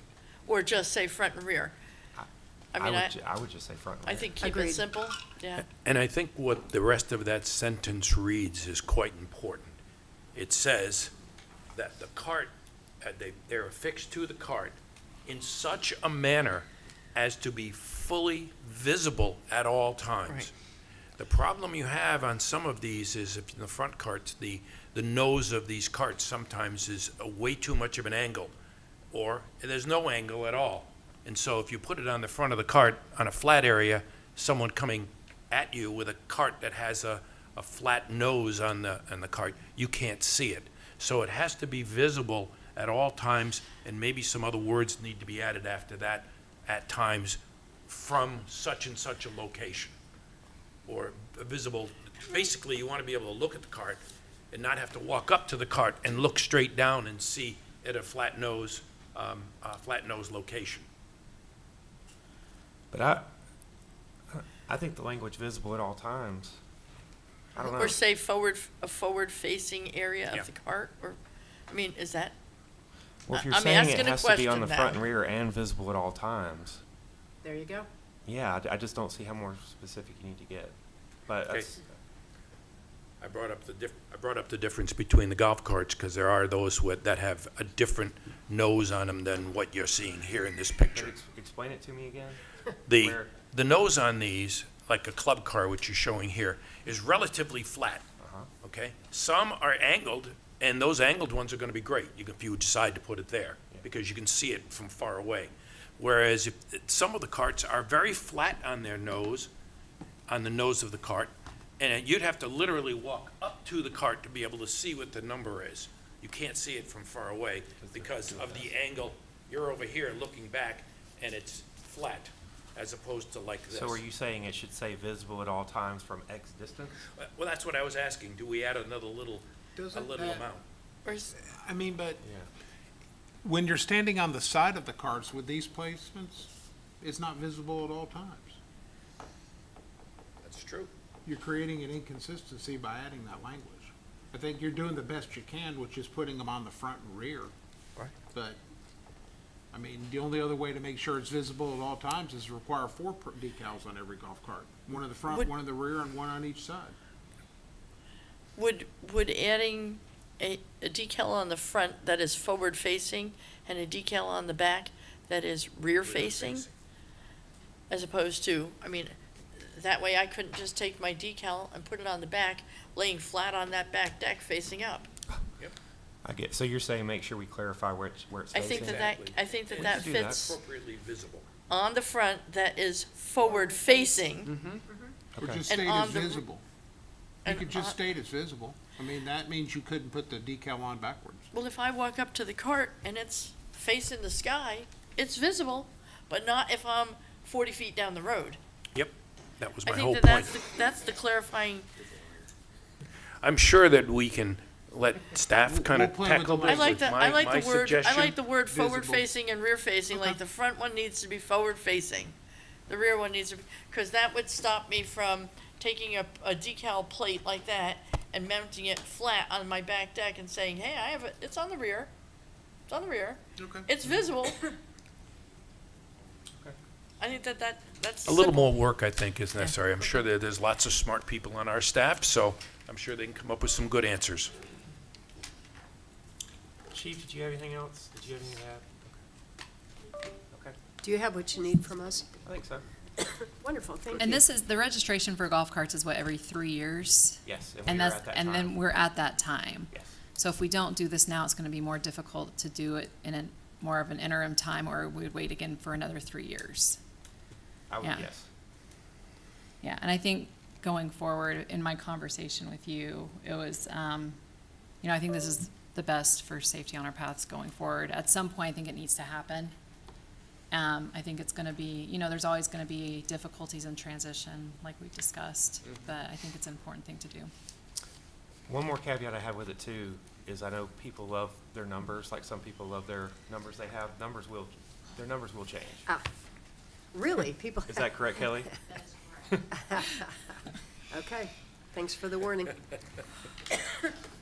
Or just say front and rear? I mean, would I, ju- I would just say front and I rear. think keep it Agreed. simple, yeah. And I think what the rest of that sentence reads is quite important. It says that the cart, uh, they, they're affixed to the cart in such a manner as to be fully visible at all Right. times. The problem you have on some of these is if in the front carts, the, the nose of these carts sometimes is uh, way too much of an angle, or there's no angle at all. And so if you put it on the front of the cart on a flat area, someone coming at you with a cart that has a, a flat nose on the, on the cart, you can't see it. So it has to be visible at all times, and maybe some other words need to be added after that, at times, from such and such a location or visible, basically, you want to be able to look at the cart and not have to walk up to the cart and look straight down and see at a flat nose, um, a flat nose location. But I, I think the language visible at all times. I don't know. Or say forward, a forward-facing area Yeah. of the cart, or, I mean, is that, Well, if I- you're I'm saying it asking a has to be on question the now. front and rear and visible at all times, There you go. yeah, I d- I, just don't see how more specific you need to get. But Okay. that's, I brought up the diff, I brought up the difference between the golf carts, because there are those with, that have a different nose on them than what you're seeing here in this can you picture. ex- explain it to me again? The, Where- the nose on these, like a club car, which you're showing here, is relatively flat. Okay? Some are angled, and those angled ones are gonna be great, you can- if you decide to put it there, because you can see it from far away. Whereas if, some of the carts are very flat on their nose, on the nose of the cart, and you'd have to literally walk up to the cart to be able to see what the number is. You can't see it from far away because of the angle. You're over here looking back, and it's flat, as opposed to like this. So are you saying it should say visible at all times from X distance? Uh, Well, that's what I was asking. Do we add another little, a Doesn't little that- amount? or is, I mean, but Yeah. when you're standing on the side of the cars with these placements, it's not visible at all times. That's true. You're creating an inconsistency by adding that language. I think you're doing the best you can, which is putting them on the front and rear. Right. But, I mean, the only other way to make sure it's visible at all times is require four per- decals on every golf cart. One in the front, Would- one in the rear, and one on each side. would, would adding a, a decal on the front that is forward-facing and a decal on the back that is rear-facing? As opposed to, I mean, that way I couldn't just take my decal and put it on the back, laying flat on that back deck facing up. I get, so you're saying make sure we clarify where it's, where it's I facing? think that that, Exactly. I think that Let's that do that. fits Appropriately visible. on the front that is Mm-hmm. forward-facing Or Okay. just And state on it's the- visible. You and could just on- state it's visible. I mean, that means you couldn't put the decal on backwards. Well, if I walk up to the cart and it's facing the sky, it's visible, but not if I'm forty feet down the road. Yep, that was I my think whole that point. that's, the that's the clarifying, I'm sure that we can let staff We'll- kind of we'll play with tackle the this I That like with the, my- I like my the word, I suggestion. like the word Visible. forward-facing and rear-facing, like the front one needs to be forward-facing. The rear one needs to, because that would stop me from taking a, a decal plate like that and mounting it flat on my back deck and saying, hey, I have it, it's on the rear, it's on the rear. Okay. It's visible. I think that that, that's. A little simple. more work, I think, is necessary. I'm sure that there's lots of smart people on our staff, so I'm sure they can come up with some good answers. Chief, did you have anything else? Did you have anything to add? Okay. Okay, Do you have what you need from us? I think so. Wonderful, thank you. And this is, the registration for golf carts is what, every three years? Yes. And we are that's, at that and time. then we're at that time. Yes. So if we don't do this now, it's gonna be more difficult to do it in a, more of an interim time, or we'd wait again for another three years. I would, Yeah. yes. Yeah, and I think going forward, in my conversation with you, it was, um, you know, I think this is the best for safety on our paths going forward. At some point, I think it needs to happen. Um, I think it's gonna be, you know, there's always gonna be difficulties in transition, like we discussed, but I think it's an important thing to do. One more caveat I have with it too is I know people love their numbers, like some people love their numbers they have. Numbers will, their numbers will change. Ah, Really, people? Is that correct, Kelly? Okay, thanks for the warning.